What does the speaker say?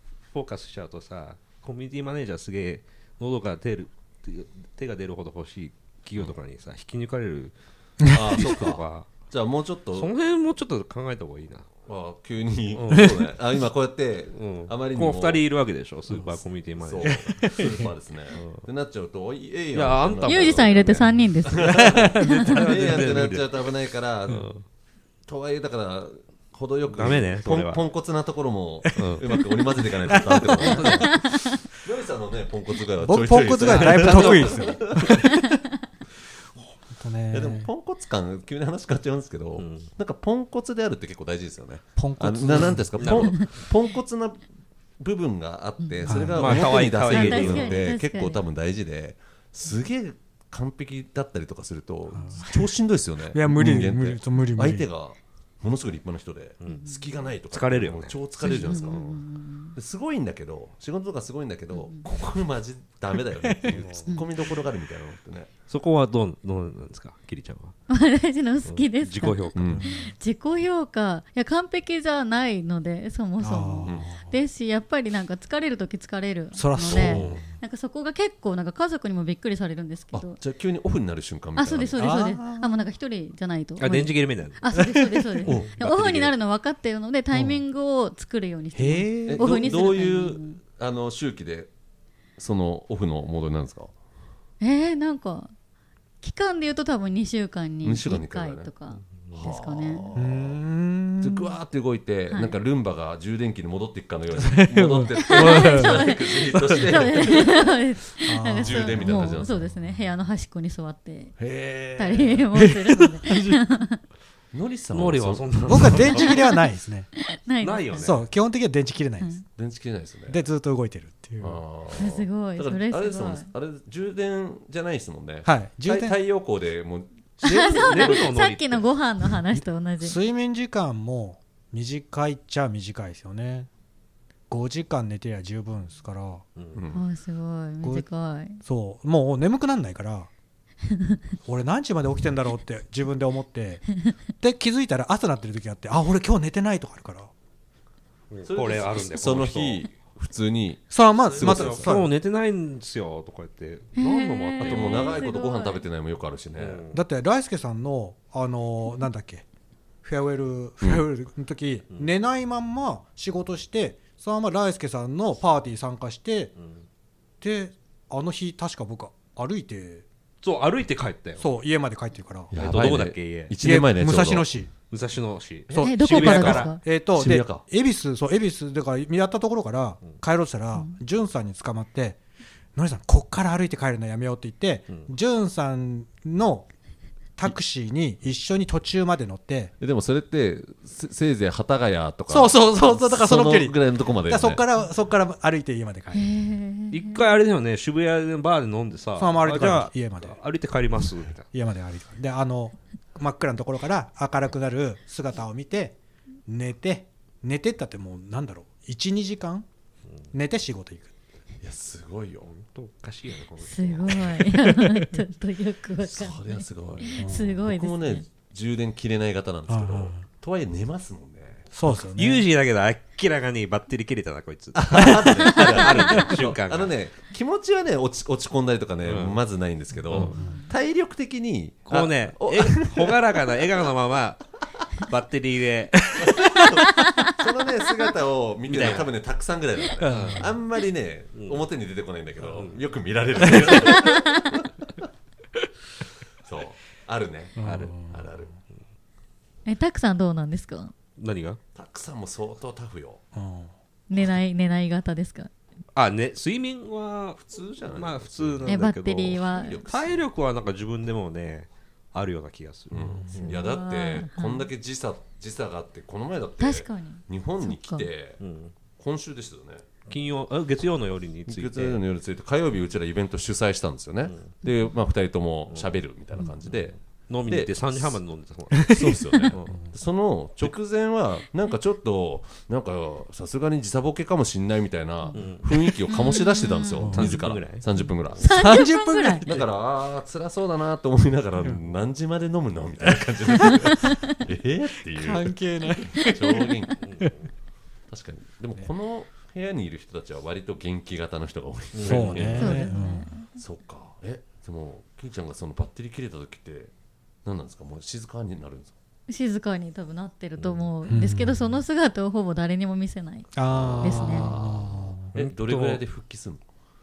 フォーカスしちゃうとさコミュニティマネージャーすげえ喉から出る手手が出るほど欲しい企業とかにさ引き抜かれるあーそうとかかじゃあもうちょっそとの辺もちょっと考えた方がいいな、あー急に、うんそうね、あ今こうやって、うん、あまりにこもの2人いるわけでしょスーパーコミュニティマネそーう ジャースーパーですね、ってなっちゃうとおいええやんいやあんたもユージさん入れて3人 ですええやんってなっちゃうと危ないから、とはいえだから程よくダメねそポれはンポンコツなところもんうまく織り交ぜていかないとダメってことね ノリさんのねポンコツ具合はちょ僕いちょポいンコツがだいぶ得意ですよほんといやでもねポンコツ感急に話変わっちゃうんですけど、んなんかポンコツであるって結構大事ですよねポンコツあななんていうんですかポンポンコツな部分があって、それがまあ可表愛にい出せる可愛い部分で確かに結構多分大事ですげえ完璧だったりとかすると超しんどいですよねいや無理人間って無理そう無理無理相手がものすごい立派な人で、隙がないとか疲れるよねもう超疲れるじゃないですか、ですごいんだけど仕事とかすごいんだけど、ここマジダメだよねっていうツッコミどころがあるみたいなのってね そこはどうどうなんですかキリちゃんは私の好きです自己か評価、自己評価いや完璧じゃないのでそもそもですしやっぱりなんか疲れる時疲れるそらそのうでなんかそこが結構なんか家族にもびっくりされるんですけあどじゃあ急にオフになる瞬間みたいあなそうですそうですそうですあもうなんか一人じゃないとあ電池切れみたいなあそうですそうですそうですおでオフになるの分かっているのでタイミングを作るようにしてますへええどオフにするどうタイミいうあの周期でそのオフのモードになるんですかえー、なんか期間で言うと多分2週間に二週間に1一回回だねとかですかね。うんぐわーって動いて、はいなんかルンバが充電器に戻 っていくかのように戻ってって じーっとして そうですなんかそう充電みたいな感じなんでもうすねそうですね部屋の端っこに座ってへたりもするのでーのりさん脳裏はそんな僕は電池切れはないですねないないよねそう基本的には電池切れないです電池切れないですよねでずっと動いてるっていうはあねー すごいだからそれすごあいれですもんねあれ充電じゃないですもんねい充充電電太陽光でもう寝るのさっきのご飯の話と同じ睡眠時間も短いっちゃ短いですよね5時間寝てりゃ十分ですからうんあすごい短いそうもう眠くなんないから 俺何時まで起きてんだろうって自分で思ってで気づいたら朝なってる時があってあ俺今日寝てないとかあるからうんこれあるんでその日普通にさあまあすごいまですたよ今そ日う寝てないんですよとか言って何度もあったあとよもう長いことすごごい飯食べてないもよくあるしねうんだって大輔さんのあのーなんだっけフェアウェルフェアウェルの時、寝ないまんま仕事してそのまま大輔さんのパーティー参加して、であの日確か僕歩いてそう歩いて帰ったよそう家まで帰ってるからややばいねどこだっけ家一年前ね家ちょう武ど蔵野市武蔵野市そうえどこからです渋谷かえー、と渋で谷か恵比寿そう恵比寿だからやったところから帰ろうとしたら、じゅん、さんに捕まって「のりさんこっから歩いて帰るのやめよう」って言ってじゅ、んさんのタクシーに一緒に途中まで乗ってでもそれってせせいぜい幡ヶ谷とかそうそうそうそうだからその距離ぐらいのとこまでだよかねらそっからそっから歩いて家まで帰る一回あれだよね渋谷でバーで飲んでさそのまま歩いて帰るあじゃあ家まで歩いて帰りますみたい家まで歩いて帰るであの真っ暗なところから明るくなる姿を見て寝て寝てったってもうなんだろう12時間寝て仕事行くいやすごいよなおかしいよねこの人すごい ちょっとよくわ かそんりなゃいすごいすごい僕でもすねね充電切れない型なんですけはいはどいとはいえ寝ますもんねそうですよねユージだけど明らかにバッテリー切れたなこい つあるね瞬間があのね気持ちはね落ち落ち込んだりとかね、うんまずないんですけど、体力的にこうねあおえ朗らかな笑顔のままバッテリーでそのね姿を見てみるたいのな多分ねたくさんぐらいだから、ねあんまりねん表に出てこないんだけど、うよく 見られる、そうあるねあるあるあるえたくさんどうなんですか何がたくさんも相当タフようん寝ない寝ない型ですかあね睡眠は普通じゃないまあ普通なんだけえどバッテリーは体力はなんか自分でもねあるような気がする、いやだってこんだけ時差時差があってこの前だって確かに日本に来てうん今週でしたよね金曜あ月曜の夜につい月て曜の夜ついて火曜日うちらイベント主催したんですよね、で、まあ、2人とも喋るみたいな感じで、飲みに行ってで3時半まで飲んでたそうそうですよね、その直前はなんかちょっとなんかさすがに時差ボケかもしんないみたいな雰囲気を醸し出してたんですよ、自ら30分ぐらい30分ぐらい30分ぐらいだからあー辛そうだなと思いながら何時まで飲むのみたいな感じで えーっていう関係ない超元気確かにでもこの部屋にいる人たちは割と元気型の人が多いそそうねうですねそうかえでも金ちゃんがそのバッテリー切れた時って何なんですかもう静かになるんですか静かに多分なってると思うんですけど、その姿をほぼ誰にも見せないあですねえどれぐらいで復帰するの